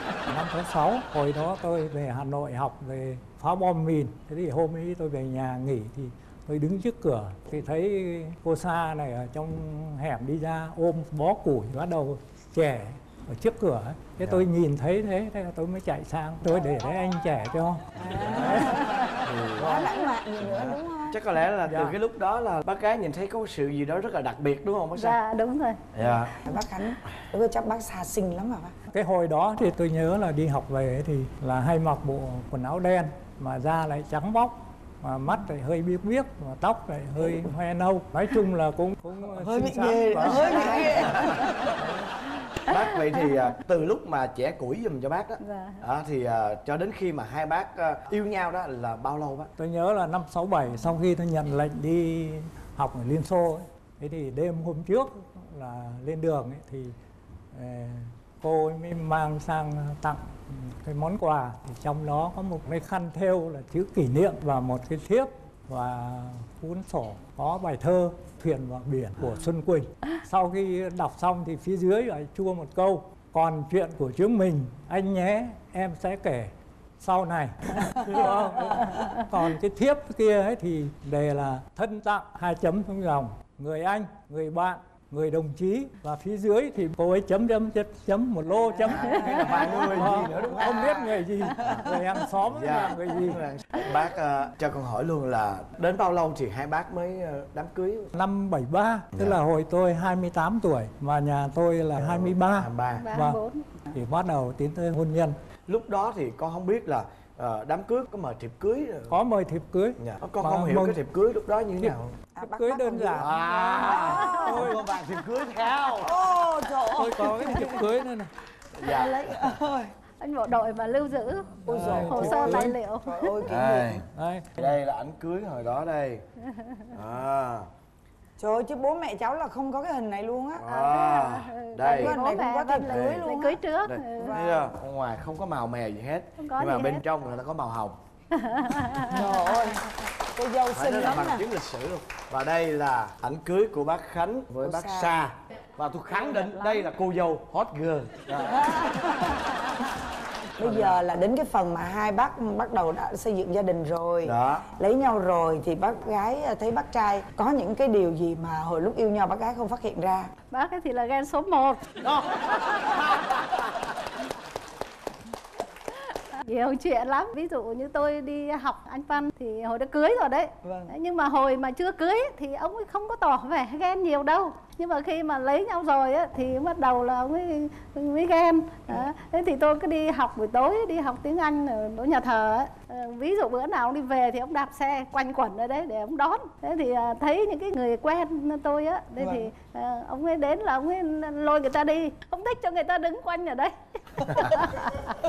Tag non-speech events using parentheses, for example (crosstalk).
Năm thứ sáu hồi đó tôi về Hà Nội học về phá bom mìn. Thế thì hôm ấy tôi về nhà nghỉ thì tôi đứng trước cửa thì thấy cô Sa này ở trong hẻm đi ra ôm bó củi bắt đầu trẻ ở trước cửa. Thế Dạ. tôi nhìn thấy thế thế là tôi mới chạy sang. Tôi để đấy anh trẻ cho. Quá lãng mạn gì nữa đúng không? Chắc có lẽ là từ Dạ. cái lúc đó là bác gái nhìn thấy có sự gì đó rất là đặc biệt đúng không bác Sa? Dạ đúng rồi. Dạ. Bác Khánh đó chắc bác Sa xinh lắm hả bác? Cái hồi đó thì tôi nhớ là đi học về thì là hay mặc bộ quần áo đen mà da lại trắng bóc mà mắt lại hơi biếc biếc mà tóc lại hơi hoe nâu. Nói chung là cũng cũng hơi bị ghê hơi bị ghê (laughs) bác vậy thì à, từ lúc mà trẻ củi giùm cho bác đó Dạ. à, thì à, cho đến khi mà hai bác à, yêu nhau đó là bao lâu bác? Tôi nhớ là năm 67 sau khi tôi nhận lệnh đi học ở Liên Xô ấy, thế thì đêm hôm trước là lên đường ấy, thì cô ấy mới mang sang tặng cái món quà. Thì trong đó có một cái khăn thêu là chữ kỷ niệm và một cái thiếp và cuốn sổ, có bài thơ thuyền vào biển của Xuân Quỳnh. Sau khi đọc xong thì phía dưới lại chua một câu, còn chuyện của chúng mình, anh nhé, em sẽ kể sau này. (laughs) Đúng không? còn cái thiếp kia ấy thì đề là thân tặng hai chấm xuống dòng, người anh, người bạn người đồng chí và phía dưới thì cô ấy chấm chấm chấm, chấm một lô chấm. Là vài người Ờ, gì nữa đúng không? không biết người gì người hàng xóm dạ. là người gì. Bác à, cho con hỏi luôn là đến bao lâu thì hai bác mới à, đám cưới? Năm 73 tức Dạ. là hồi tôi 28 tuổi mà nhà tôi là 23 ba. Ba. Vâng. bốn. Thì bắt đầu tiến tới hôn nhân. Lúc đó thì con không biết là à, đám cưới có mời thiệp cưới rồi. có mời thiệp cưới. Dạ. con Mà không hiểu mừng- cái thiệp cưới lúc đó như thế nào. À, thiệp cưới đơn giản. à. Tôi có vàng thiệp cưới theo Ô trời ơi. Tôi có cái thiệp cưới nữa này dạ. Lấy ơi anh bộ đội mà lưu giữ. Ôi dồi hồ ôi. sơ tài liệu. Trời ơi đây đây là ảnh cưới hồi đó đây. À, Trời ơi chứ bố mẹ cháu là không có cái hình này luôn á. À đây. Bố này cũng có thiệp cưới luôn cưới á. trước. Đây Ừ. thấy chưa ở ngoài không có màu mè gì hết Không có nhưng mà bên hết. trong người ta có màu hồng. (laughs) Trời ơi. Cô dâu phải xinh nói là lắm bằng nè. chứng lịch sử luôn. Và đây là ảnh cưới của bác khánh với Cô bác Sa. sa. Và tôi khẳng định đây là cô dâu hot girl. (laughs) bây giờ là đến cái phần mà hai bác bắt đầu đã xây dựng gia đình rồi Đó. lấy nhau rồi thì bác gái à, thấy bác trai có những cái điều gì mà hồi lúc yêu nhau bác gái không phát hiện ra? Bác ấy thì là ghen số 1 nhiều chuyện lắm. Ví dụ như tôi đi học anh văn thì hồi đó cưới rồi đấy. Vâng. Nhưng mà hồi mà chưa cưới thì ông ấy không có tỏ vẻ ghen nhiều đâu. Nhưng mà khi mà lấy nhau rồi á thì bắt đầu là ông ấy mới ghen. Đó. thế thì tôi cứ đi học buổi tối đi học tiếng anh ở nhà thờ á Ờ, ví dụ bữa nào ông đi về thì ông đạp xe quanh quẩn ở đấy để ông đón. Thế thì à, thấy những cái người quen tôi á thế Vâng. thì à, ông ấy đến là ông ấy lôi người ta đi thích cho người ta đứng quanh ở đây. (laughs)